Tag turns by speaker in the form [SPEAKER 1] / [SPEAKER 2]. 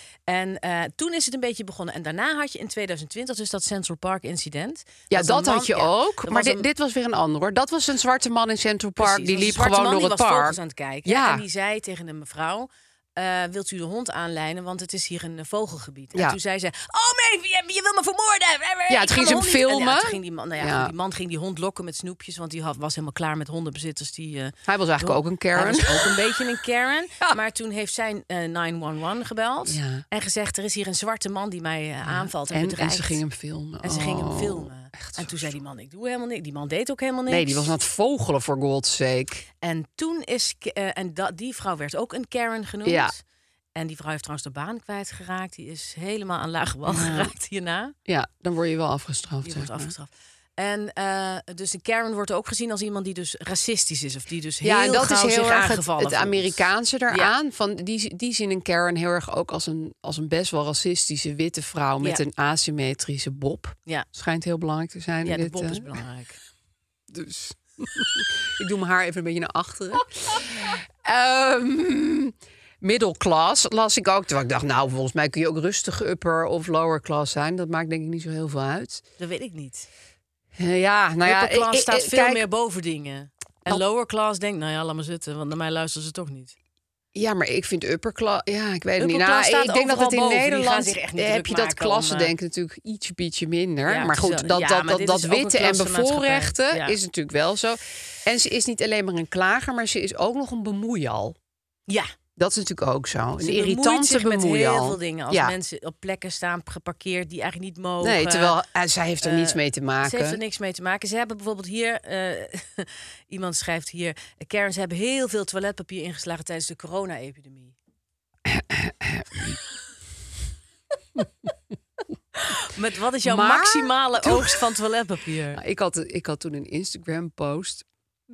[SPEAKER 1] En eh, toen is het een beetje begonnen. En daarna had je in 2020 dus dat Central Park incident.
[SPEAKER 2] Ja,
[SPEAKER 1] een
[SPEAKER 2] dat
[SPEAKER 1] man-
[SPEAKER 2] had je
[SPEAKER 1] ja,
[SPEAKER 2] ook.
[SPEAKER 1] er
[SPEAKER 2] Maar
[SPEAKER 1] was
[SPEAKER 2] dit,
[SPEAKER 1] een-
[SPEAKER 2] dit was weer een ander hoor. Dat was een zwarte man in Central Park.
[SPEAKER 1] precies, er
[SPEAKER 2] die
[SPEAKER 1] was een
[SPEAKER 2] liep
[SPEAKER 1] zwarte
[SPEAKER 2] gewoon
[SPEAKER 1] man
[SPEAKER 2] door het
[SPEAKER 1] die was vogels
[SPEAKER 2] park.
[SPEAKER 1] aan het kijken.
[SPEAKER 2] Ja.
[SPEAKER 1] En die zei tegen een mevrouw... eh, wilt u de hond aanlijnen, want het is hier een eh, vogelgebied. En
[SPEAKER 2] Ja.
[SPEAKER 1] toen zei ze, oh nee, je, je wil me vermoorden.
[SPEAKER 2] Ja,
[SPEAKER 1] Ik
[SPEAKER 2] het
[SPEAKER 1] kan
[SPEAKER 2] ging
[SPEAKER 1] de
[SPEAKER 2] ze
[SPEAKER 1] hond
[SPEAKER 2] hem
[SPEAKER 1] niet- En Ja,
[SPEAKER 2] filmen.
[SPEAKER 1] toen ging die, man, nou ja,
[SPEAKER 2] Ja.
[SPEAKER 1] die man ging die hond lokken met snoepjes, want die had, was helemaal klaar met hondenbezitters. Die, eh,
[SPEAKER 2] Hij was eigenlijk ook een
[SPEAKER 1] hij
[SPEAKER 2] Karen.
[SPEAKER 1] was ook een beetje een Karen. Maar toen heeft zij eh 911 gebeld.
[SPEAKER 2] Ja.
[SPEAKER 1] En gezegd, er is hier een zwarte man die mij eh, aanvalt en,
[SPEAKER 2] en, en
[SPEAKER 1] bedreigt.
[SPEAKER 2] ze ging hem filmen.
[SPEAKER 1] En ze ging hem
[SPEAKER 2] Oh,
[SPEAKER 1] filmen.
[SPEAKER 2] echt
[SPEAKER 1] en toen zei die man, ik doe helemaal niks. Die man deed ook helemaal niks.
[SPEAKER 2] Nee, die was aan het vogelen voor God's sake.
[SPEAKER 1] En toen is... K- eh, en dat die vrouw werd ook een Karen genoemd.
[SPEAKER 2] Ja.
[SPEAKER 1] En die vrouw heeft trouwens de baan kwijtgeraakt. Die is helemaal aan lage wal geraakt hierna.
[SPEAKER 2] Ja, dan word je wel afgestraft.
[SPEAKER 1] Die
[SPEAKER 2] zeg
[SPEAKER 1] wordt
[SPEAKER 2] maar.
[SPEAKER 1] afgestraft. En eh, dus een Karen wordt ook gezien als iemand die dus racistisch is. Of die dus heel
[SPEAKER 2] Ja, en dat is
[SPEAKER 1] gauw
[SPEAKER 2] heel
[SPEAKER 1] zich
[SPEAKER 2] erg het,
[SPEAKER 1] aangevallen
[SPEAKER 2] het
[SPEAKER 1] voelt.
[SPEAKER 2] Amerikaanse eraan. Van die, die zien een Karen heel erg ook als een, als een best wel racistische witte vrouw met
[SPEAKER 1] Ja.
[SPEAKER 2] een asymmetrische bob.
[SPEAKER 1] Ja.
[SPEAKER 2] Schijnt heel belangrijk te zijn.
[SPEAKER 1] Ja,
[SPEAKER 2] in
[SPEAKER 1] de
[SPEAKER 2] dit,
[SPEAKER 1] pop
[SPEAKER 2] eh,
[SPEAKER 1] is belangrijk.
[SPEAKER 2] Dus ik doe mijn haar even een beetje naar achteren. Ehm Middelklas las ik ook. Terwijl ik dacht, nou, volgens mij kun je ook rustig upper of lower class zijn. Dat maakt denk ik niet zo heel veel uit.
[SPEAKER 1] Dat weet ik niet.
[SPEAKER 2] Eh, ja, nou ja,
[SPEAKER 1] Upper class
[SPEAKER 2] ik- ik-
[SPEAKER 1] staat
[SPEAKER 2] ik-
[SPEAKER 1] veel
[SPEAKER 2] kijk,
[SPEAKER 1] meer boven dingen. En lower class denkt, nou ja, laat maar zitten. Want naar mij luisteren ze toch niet.
[SPEAKER 2] Ja, maar ik vind upperklas. Ja, ik weet het niet.
[SPEAKER 1] Upperklas
[SPEAKER 2] Nou,
[SPEAKER 1] staat
[SPEAKER 2] ik denk dat
[SPEAKER 1] overal
[SPEAKER 2] het in
[SPEAKER 1] boven. Die gaan
[SPEAKER 2] Nederland.
[SPEAKER 1] zich echt niet
[SPEAKER 2] eh, heb
[SPEAKER 1] druk
[SPEAKER 2] je dat
[SPEAKER 1] maken om,
[SPEAKER 2] klassendenken natuurlijk iets beetje minder.
[SPEAKER 1] Ja,
[SPEAKER 2] maar
[SPEAKER 1] precies.
[SPEAKER 2] goed, dat,
[SPEAKER 1] Ja,
[SPEAKER 2] dat,
[SPEAKER 1] maar
[SPEAKER 2] dat,
[SPEAKER 1] dit
[SPEAKER 2] dat
[SPEAKER 1] is ook een
[SPEAKER 2] witte en
[SPEAKER 1] klassenmaatschappij.
[SPEAKER 2] bevoorrechten
[SPEAKER 1] Ja.
[SPEAKER 2] is natuurlijk wel zo. En ze is niet alleen maar een klager, maar ze is ook nog een bemoeial.
[SPEAKER 1] Ja,
[SPEAKER 2] Dat is natuurlijk ook zo. Een
[SPEAKER 1] ze bemoeit
[SPEAKER 2] irritante
[SPEAKER 1] zich met heel
[SPEAKER 2] bemoeial.
[SPEAKER 1] veel dingen. Als
[SPEAKER 2] Ja.
[SPEAKER 1] mensen op plekken staan geparkeerd die eigenlijk niet mogen.
[SPEAKER 2] Nee, terwijl eh, zij heeft er
[SPEAKER 1] eh,
[SPEAKER 2] niets mee te
[SPEAKER 1] Ze
[SPEAKER 2] maken.
[SPEAKER 1] heeft er niks mee te maken. Ze hebben bijvoorbeeld hier, eh, iemand schrijft hier, Karen, ze hebben heel veel toiletpapier ingeslagen tijdens de corona-epidemie. Met wat is jouw
[SPEAKER 2] Maar-
[SPEAKER 1] maximale oogst van toiletpapier?
[SPEAKER 2] Nou, ik, had, ik had toen een Instagram-post.